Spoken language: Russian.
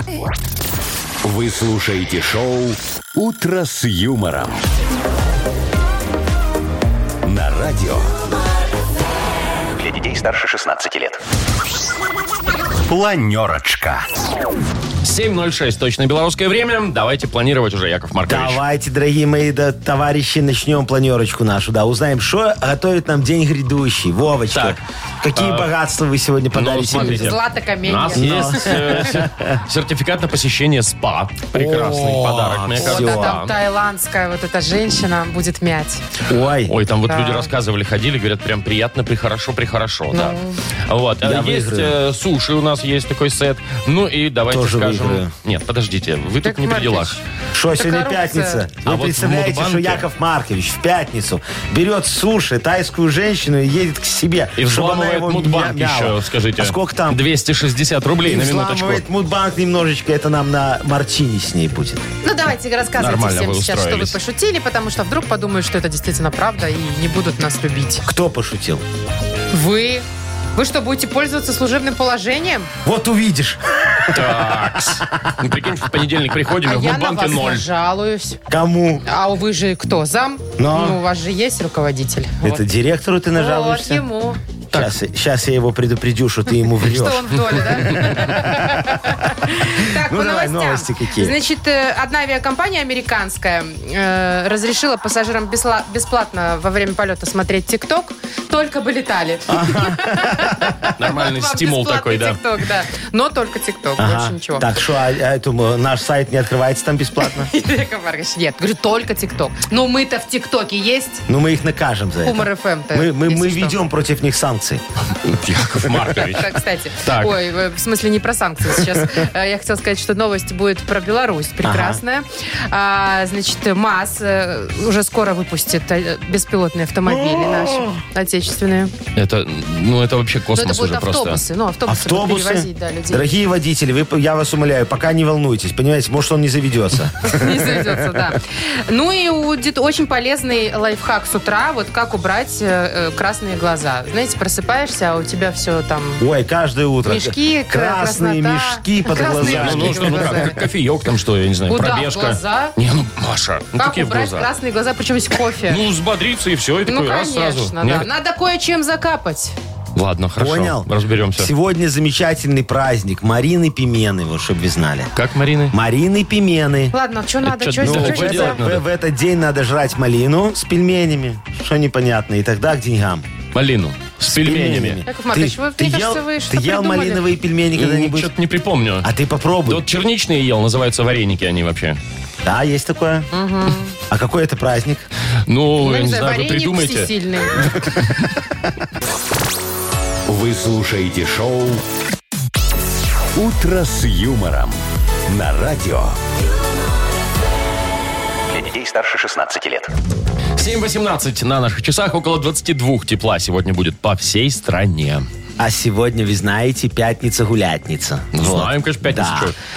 Вы слушаете шоу «Утро с юмором». На радио. Для детей старше 16 лет. Планерочка. 7.06, точно белорусское время. Давайте планировать уже, Яков Маркович. Давайте, дорогие мои да, товарищи, начнем планерочку нашу. Да, узнаем, что готовит нам день грядущий. Вовочка, Так. а, какие богатства вы сегодня Ну, подарите? мне? смотрите. Злато У нас камень. есть э, сер- сертификат на посещение СПА. Прекрасный О, подарок, мне всё. Вот кажется. а там да. тайландская вот эта женщина будет мять. Ой, Ой, там вот Да. люди рассказывали, ходили, говорят, прям приятно, прихорошо, прихорошо, да. Ну. Вот, а Я есть выиграю. э, суши у нас есть такой сет. Ну и давайте Тоже скажем... выиграю. Нет, подождите, вы Яков тут не при делах. Маркович, что сегодня коррупция. пятница? А Вы вот в представляете, что Мудбанке- Яков Маркович в пятницу берет суши тайскую женщину и едет к себе, И чтобы она взламывает его мудбанк мя- мяла. еще, скажите. А сколько там? 260 рублей И на минуточку. взламывает мудбанк немножечко, это нам на мартини с ней будет. Ну, давайте рассказывайте Нормально всем вы сейчас, что вы устроились. пошутили, потому что вдруг подумают, что это действительно правда и не будут нас любить. Кто пошутил? Вы? Вы что, будете пользоваться служебным положением? Вот увидишь, Такс. Ну, прикинь, в понедельник приходим, а и в я на Мудбанке вас ноль. нажалуюсь. кому. А вы же кто? Зам? Но. Ну, у вас же есть руководитель. Это директору ты Вот. нажалуешься? Вот ему. Сейчас, я его предупредю, что ты ему врешь. Что он в доле, да? Так, Ну, по давай, новостям. новости какие? Значит, э, одна авиакомпания американская э, разрешила пассажирам бесла- бесплатно во время полета смотреть ТикТок, только бы летали. А. Нормальный Вот вам стимул такой, бесплатный да. TikTok, да. Но только ТикТок, Ага. больше ничего. Так что, а, а эту, м, наш сайт не открывается там бесплатно? Яков Маркович, нет, говорю, только ТикТок. Но мы-то в ТикТоке есть. Ну, мы их накажем за это. Юмор FM-то, Мы, мы, мы если что. ведем против них санкции. Яков Маркович. Да, кстати. Так. Ой, э, в смысле не про санкции сейчас. Э, Я хотела сказать, что новость будет про Беларусь. Прекрасная. А, значит, МАЗ э, уже скоро выпустит э, беспилотные автомобили наши, отечественные. Это, ну, это вообще Но это космос будут уже просто. автобусы. Ну, автобусы, будут Автобусы. перевозить, да, людей. Дорогие водители, вы, я вас умоляю, пока не волнуйтесь. Понимаете, может, он не заведется. Не заведется, да. Ну и у Дит очень полезный лайфхак с утра. Вот как убрать э, э, красные глаза. Знаете, просыпаешься, а у тебя все там... Ой, каждое утро. Мешки, кра- Красные краснота. мешки под Красные глазами. Не, ну, ну, что, ну, как, Глазами. как кофеек там, что, я не знаю, Куда? В пробежка. глаза? Не, ну, Маша, ну, Как какие в убрать глаза? красные глаза, причем с кофе? Ну, взбодриться и все, и такой Э, Ну, раз сразу. конечно, Не? да. Надо кое-чем закапать. Ладно, хорошо, Понял? разберемся. Сегодня замечательный праздник Марины Пимены, вот чтобы вы знали. Как, Марины? Марины Пимены. Ладно, что надо, чё, что ну, Ну, Что в, делать это- надо? в- в этот день надо жрать малину с пельменями, что непонятно, и тогда к деньгам. Малину. С пельменями. Яков Маркович, ты, вы- ты мне ел, кажется, вы ты что-то ел придумали. малиновые пельмени когда-нибудь? Что-то не припомню. А ты попробуй. Да вот черничные ел, называются вареники они вообще. Да, есть такое. А какой это праздник? Ну, Ну, я не знаю, вы варенье придумайте. всесильный. Вы слушаете шоу «Утро с юмором» на радио. Для детей старше 16 лет. 7.18 на наших часах, около 22 тепла сегодня будет по всей стране. А сегодня, вы знаете, пятница-гулятница. Ну, знаем, конечно, пятница, Да. чё.